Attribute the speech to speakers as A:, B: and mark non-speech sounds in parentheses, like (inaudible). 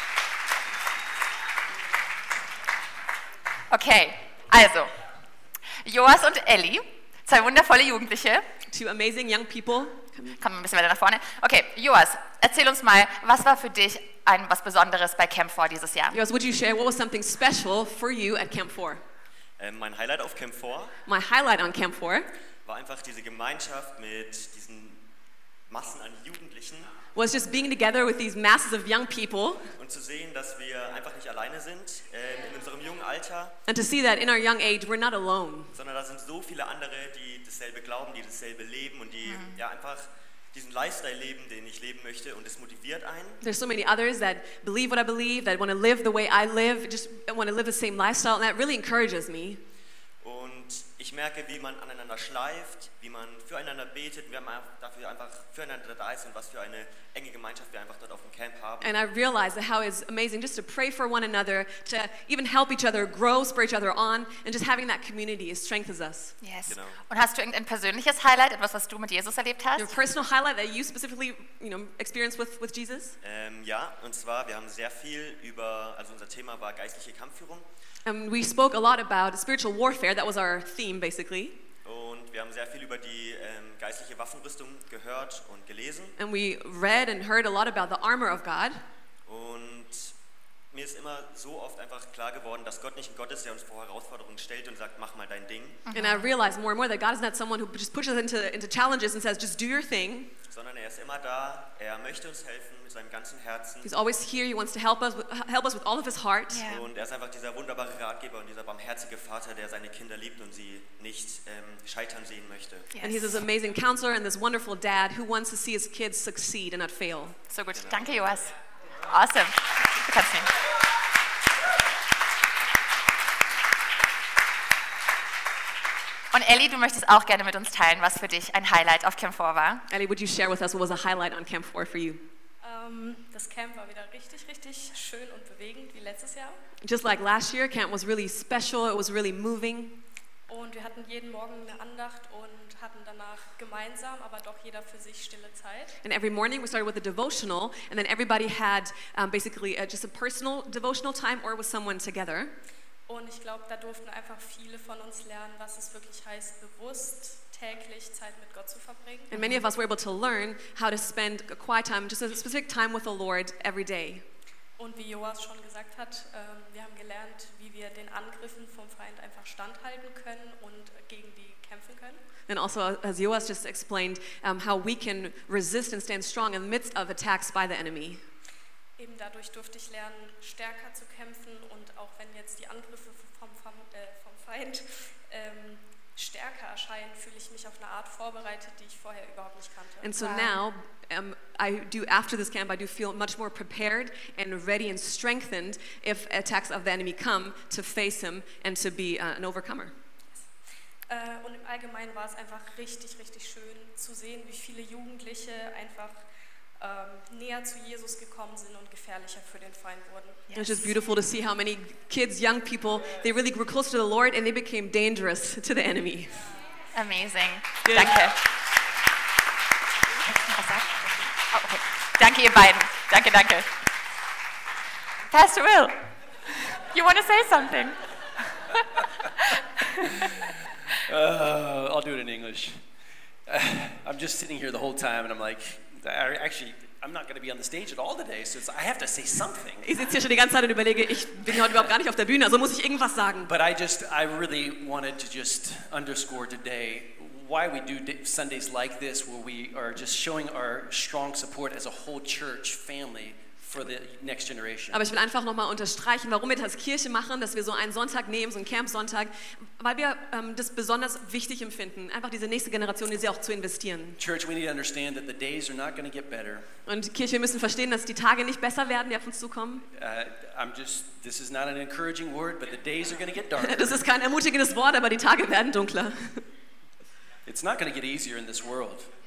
A: Okay, also, Joas und Ellie, zwei wundervolle Jugendliche.
B: Two amazing young people.
A: Komm ein bisschen weiter nach vorne. Okay, Joas, erzähl uns mal, was war für dich ein was Besonderes bei Camp 4 dieses Jahr?
B: Yours, would you share what was something special for you at Camp 4?
C: Ähm, mein Highlight auf Camp 4
B: My highlight on Camp 4
C: war einfach diese Gemeinschaft mit diesen Massen an Jugendlichen
B: was just being together with these masses of young people
C: und zu sehen, dass wir einfach nicht alleine sind ähm, in unserem jungen Alter,
B: and to see that in our young age we're not alone.
C: sondern da sind so viele andere, die dasselbe glauben, die dasselbe leben und die ja einfach diesen Lifestyle leben, den ich leben möchte und es motiviert einen.
B: There's so many others that believe what I believe, that want to live the way I live, just want to live the same lifestyle, and that really encourages me.
C: Und ich merke, wie man aneinander schleift, wie man füreinander betet, wie man dafür einfach füreinander da ist und was für eine enge Gemeinschaft wir einfach dort auf dem Camp haben.
B: And I realize that how it's amazing just to pray for one another, to even help each other grow, spur each other on, and just having that community it strengthens us.
A: Yes.
C: Genau.
A: Und hast du irgendein persönliches Highlight, etwas, was du mit Jesus erlebt hast?
B: Your personal highlight that you specifically, you know, experienced with, with Jesus?
C: Ähm, ja, und zwar, wir haben sehr viel über, also unser Thema war geistliche Kampfführung
B: Um, we spoke a lot about spiritual warfare. That was our theme, basically.
C: und wir haben sehr viel über die ähm, geistliche Waffenrüstung gehört und gelesen.
B: And we read and heard a lot about the armor of God.
C: Und mir ist immer so oft einfach klar geworden, dass Gott nicht ein Gott ist, der uns vor Herausforderungen stellt und sagt, mach mal dein Ding,
B: And I realized more and more that God is not someone who just pushes us into, into challenges and says, just do your thing.
C: sondern er ist immer da, er möchte uns helfen mit seinem ganzen Herzen
B: He's always here. He wants to help us, with- help us with all of his heart.
A: Yeah.
C: und er ist einfach dieser wunderbare Ratgeber und dieser barmherzige Vater, der seine Kinder liebt und sie nicht ähm, scheitern sehen möchte.
B: And he's
A: Yes.
B: this amazing counselor and this wonderful dad who wants to see his kids succeed and not fail.
A: So gut. Danke, Joas. Awesome. Du kannst nehmen. Und Ellie, du möchtest auch gerne mit uns teilen, was für dich ein Highlight auf Camp 4 war.
B: Ellie, would you share with us what was a highlight on Camp 4 for you?
D: Ähm, das Camp war wieder richtig, richtig schön und bewegend wie letztes Jahr.
B: Just like last year, camp was really special, it was really moving.
D: Und wir hatten jeden Morgen eine Andacht und hatten danach gemeinsam, aber doch jeder für sich stille Zeit.
B: And every morning we started with a devotional, and then everybody had um, basically uh, just a personal devotional time or with someone together.
D: Und ich glaube, da durften einfach viele von uns lernen, was es wirklich heißt, bewusst täglich Zeit mit Gott zu verbringen.
B: And many of us were able to learn how to spend a quiet time, just a specific time with the Lord every day.
D: Und wie Joas schon gesagt hat, ähm, wir haben gelernt, wie wir den Angriffen vom Feind einfach standhalten können und gegen die kämpfen können.
B: And also, uh, as Yoas just explained, um, how we can resist and stand strong in the midst of attacks by the enemy.
D: Eben dadurch durfte ich lernen, stärker zu kämpfen und auch wenn jetzt die Angriffe vom, vom, äh, vom Feind ähm, stärker erscheinen, fühle ich mich auf eine Art vorbereitet, die ich vorher überhaupt nicht kannte.
B: And so
A: Wow.
B: now, um, I do after this camp, I do feel much more prepared and ready and strengthened if attacks of the enemy come to face him and to be uh, an overcomer.
D: Äh, und im Allgemeinen war es einfach richtig, richtig schön zu sehen, wie viele Jugendliche einfach ähm, näher zu Jesus gekommen sind und gefährlicher für den Feind wurden.
B: And It's just beautiful to see how many kids, young people, they really grew close to the Lord and they became dangerous to the enemy.
A: Amazing.
B: Good.
A: Danke. Was sagt- Oh, okay. Danke, ihr beiden. Danke, danke. Pastor Will, you want to say something?
E: Uh, I'll do it in English. (sighs) Uh, I'm just sitting here the whole time, and I'm like, I actually, I'm not going to be on the stage at all today, so it's, I have to say something.
B: Ich sitze hier schon die ganze Zeit und überlege, ich bin heute überhaupt gar nicht auf der Bühne, also muss ich irgendwas sagen.
E: But I just, I really wanted to just underscore today why we do d- Sundays like this, where we are just showing our strong support as a whole church family for the next generation.
B: Aber ich will einfach nochmal unterstreichen, warum wir das Kirche machen, dass wir so einen Sonntag nehmen, so einen Camp-Sonntag, weil wir ähm, das besonders wichtig empfinden, einfach diese nächste Generation in sie auch zu investieren.
E: Church, we need to understand that the days are not going to get better.
B: Und Kirche, wir müssen verstehen, dass die Tage nicht besser werden, die auf uns zukommen.
E: Uh, I'm just, this is not an encouraging word, but the days are going to get darker.
B: Das ist kein ermutigendes Wort, aber die Tage werden dunkler.
E: It's not going to get easier in this world.